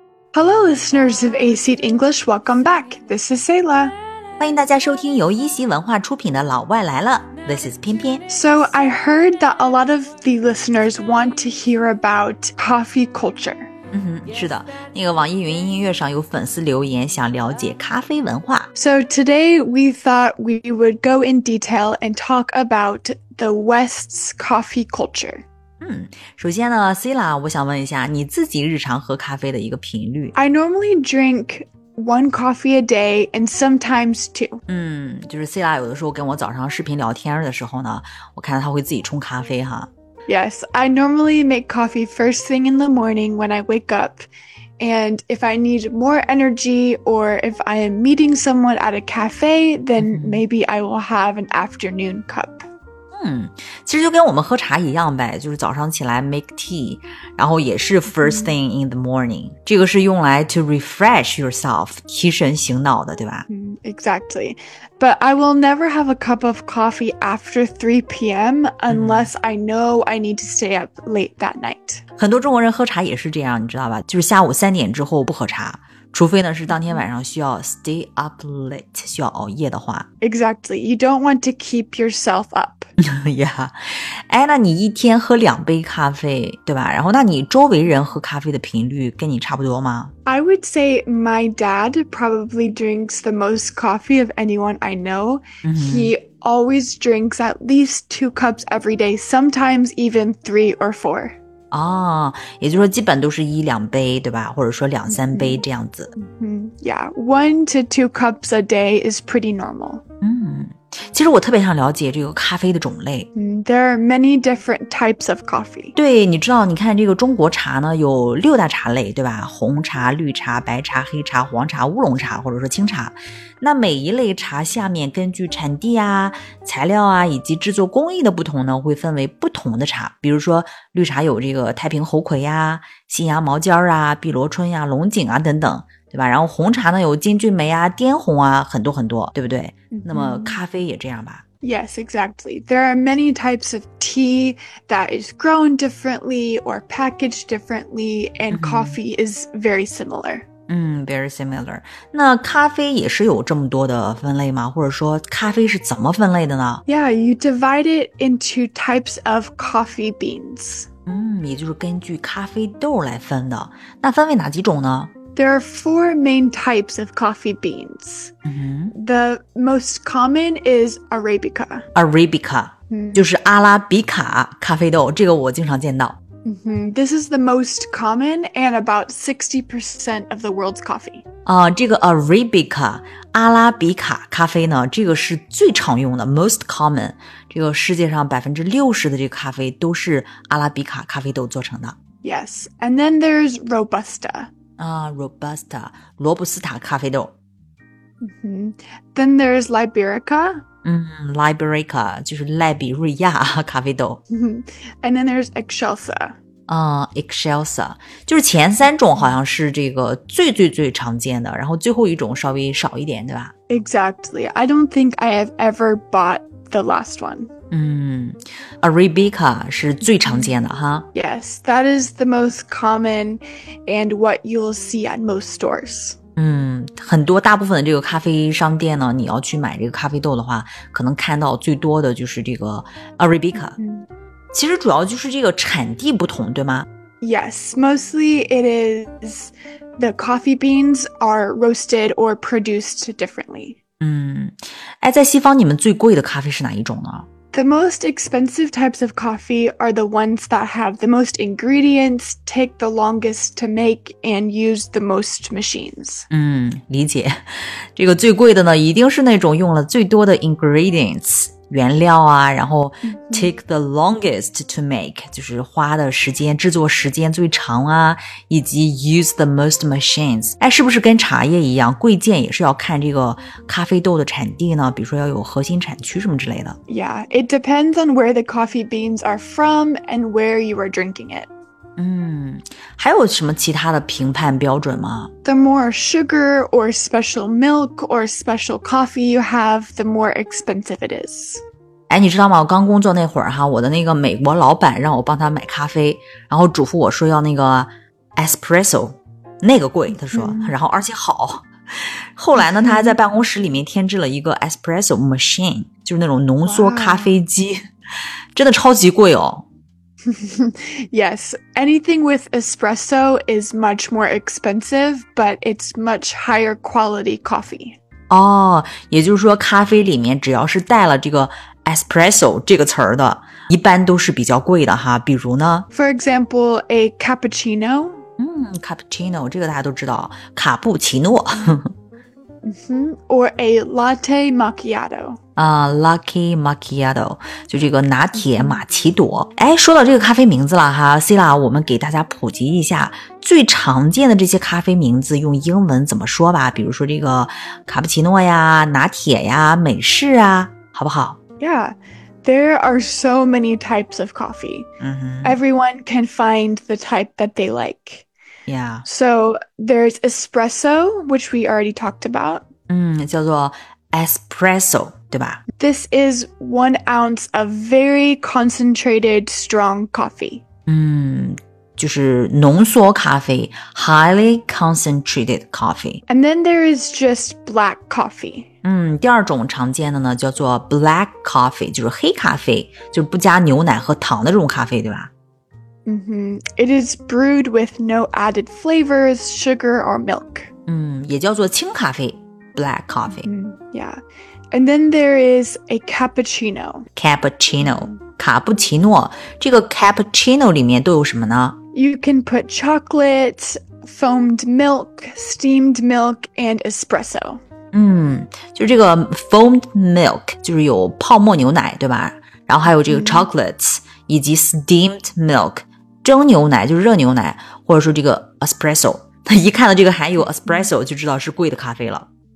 Hello, listeners of A Seat English. Welcome back. This is Sayla. 欢迎大家收听由一席文化出品的《老外来了》，This is 偏偏。 So, I heard that a lot of the listeners want to hear about coffee culture. 嗯哼，是的，那个网易云音乐上有粉丝留言想了解咖啡文化。 So, today we thought we would go in detail and talk about the West's coffee culture. 嗯，首先呢，Cila，我想问一下你自己日常喝咖啡的一个频率。 I normally drink one coffee a day and sometimes two. 嗯，就是 Cila 有的时候跟我早上视频聊天的时候呢，我看到她会自己冲咖啡哈。 Yes, I normally make coffee first thing in the morning when I wake up. And if I need more energy or if I am meeting someone at a cafe, then maybe I will have an afternoon cup. 嗯，其实就跟我们喝茶一样呗，就是早上起来 make tea，然后也是 first thing in the morning，这个是用来 to refresh yourself，提神醒脑的，对吧？ Mm, Exactly. But I will never have a cup of coffee after 3 p.m. unless I know I need to stay up late that night. 很多中国人喝茶也是这样，你知道吧？就是下午三点之后不喝茶，除非呢是当天晚上需要 stay up late，需要熬夜的话。 Exactly. You don't want to keep yourself up. 呀，哎，那你一天喝两杯咖啡，对吧？然后，那你周围人喝咖啡的频率跟你差不多吗？ I would say my dad probably drinks the most coffee of anyone I know. 嗯哼 He always drinks at least two cups every day, sometimes even three or four. 哦，也就是说基本都是一两杯，对吧？或者说两三杯这样子。 Hmm, yeah, one to two cups a day is pretty normal. 嗯，其实我特别想了解这个咖啡的种类。 Hmm, There are many different types of coffee. 对，你知道，你看这个中国茶呢，有六大茶类，对吧？红茶、绿茶、白茶、黑茶、黄茶、乌龙茶，或者说清茶。那每一类茶下面根据产地啊、材料啊以及制作工艺的不同呢，会分为不同的茶。比如说，绿茶有这个太平猴魁呀、信阳毛尖儿啊、碧螺春呀、龙井啊等等，对吧？然后红茶呢有金骏眉啊、滇红啊，很多很多，对不对？那么 Mhm. 咖啡也这样吧？ Yes, exactly. There are many types of tea that is grown differently or packaged differently, and Mhm. coffee is very similar. 嗯，very similar。那咖啡也是有这么多的分类吗？或者说咖啡是怎么分类的呢？ Yeah, you divide it into types of coffee beans. 嗯，也就是根据咖啡豆来分的。那分为哪几种呢？ There are four main types of coffee beans. 嗯 The most common is Arabica. 哼，Arabica 就是阿拉比卡咖啡豆，这个我经常见到。 Mhm. This is the most common and about 60% of the world's coffee. 啊、这个 Arabica 阿拉比卡咖啡呢，这个是最常用的，most common。这个世界上百分之六十的这个咖啡都是阿拉比卡咖啡豆做成的。 Yes. And then there's Robusta. 啊、r o b u s t a 罗布斯塔咖啡豆。 Mhm. Then there's Liberica. 嗯，Liberica 就是赖比瑞亚 咖啡豆， Mhm. And then there's Excelsa. 啊 e x c e l s a 就是前三种好像是这个最最最常见的，然后最后一种稍微少一点，对吧？ Exactly. I don't think I have ever bought the last one. 嗯，Arabica 是最常见的哈。 Yes, that is the most common and what you will see at most stores. 嗯，很多大部分的这个咖啡商店呢，你要去买这个咖啡豆的话，可能看到最多的就是这个 Arabica。其 Mm. 实主要就是这个产地不同，对吗？ Yes, mostly it is the coffee beans are roasted or produced differently. 嗯，哎，在西方你们最贵的咖啡是哪一种呢？ The most expensive types of coffee are the ones that have the most ingredients, take the longest to make, and use the most machines. 嗯，理解。 这个最贵的呢，一定是那种用了最多的 ingredients 原料啊，然后嗯 take the longest to make，就是花的时间、制作时间最长啊，以及 use the most machines。哎，是不是跟茶叶一样，贵贱也是要看这个咖啡豆的产地呢？比如说要有核心产区什么之类的。 Yeah, it depends on where the coffee beans are from and where you are drinking it. 嗯，还有什么其他的评判标准吗？ The more sugar or special milk or special coffee you have, the more expensive it is. 哎，你知道吗？我刚工作那会儿哈，我的那个美国老板让我帮他买咖啡，然后嘱咐我说要那个 espresso，那个贵，他说，嗯然后而且好。后来呢，他还在办公室里面添置了一个 espresso machine，就是那种浓缩哇咖啡机，真的超级贵哦。 Yes, anything with espresso is much more expensive, but it's much higher quality coffee. 哦，也就是说，咖啡里面只要是带了这个 espresso 这个词儿的，一般都是比较贵的哈。比如呢， For example, a cappuccino. 嗯，cappuccino 这个大家都知道，卡布奇诺 mhm, Or a latte macchiato. 啊、l u c k y macchiato 就这个拿铁玛奇朵。哎，说到这个咖啡名字了哈，Sila，我们给大家普及一下最常见的这些咖啡名字用英文怎么说吧？比如说这个卡布奇诺呀、拿铁呀、美式啊，好不好？ Yeah, there are so many types of coffee. 嗯哼 Everyone can find the type that they like. ，Yeah。 So there's espresso, which we already talked about. 嗯，叫做 espresso，对吧？ This is one ounce of very concentrated, strong coffee. 嗯，就是浓缩咖啡，highly concentrated coffee。 And then there is just black coffee. 嗯，第二种常见的呢叫做 black coffee，就是黑咖啡，就是不加牛奶和糖的这种咖啡，对吧？ Mhm. It is brewed with no added flavors, sugar, or milk. 嗯，也叫做轻咖啡 black coffee Mm, yeah. And then there is a cappuccino. cappuccino。卡布奇诺，这个 cappuccino 里面都有什么呢？ You can put chocolate, foamed milk, steamed milk, and espresso. 嗯，就这个 foamed milk，就是有泡沫牛奶，对吧？然后还有这个嗯 chocolates，、以及 steamed milk，蒸牛奶就是热牛奶，或者说这个 espresso。一 看到这个含有嗯 espresso 就知道是贵的咖啡了，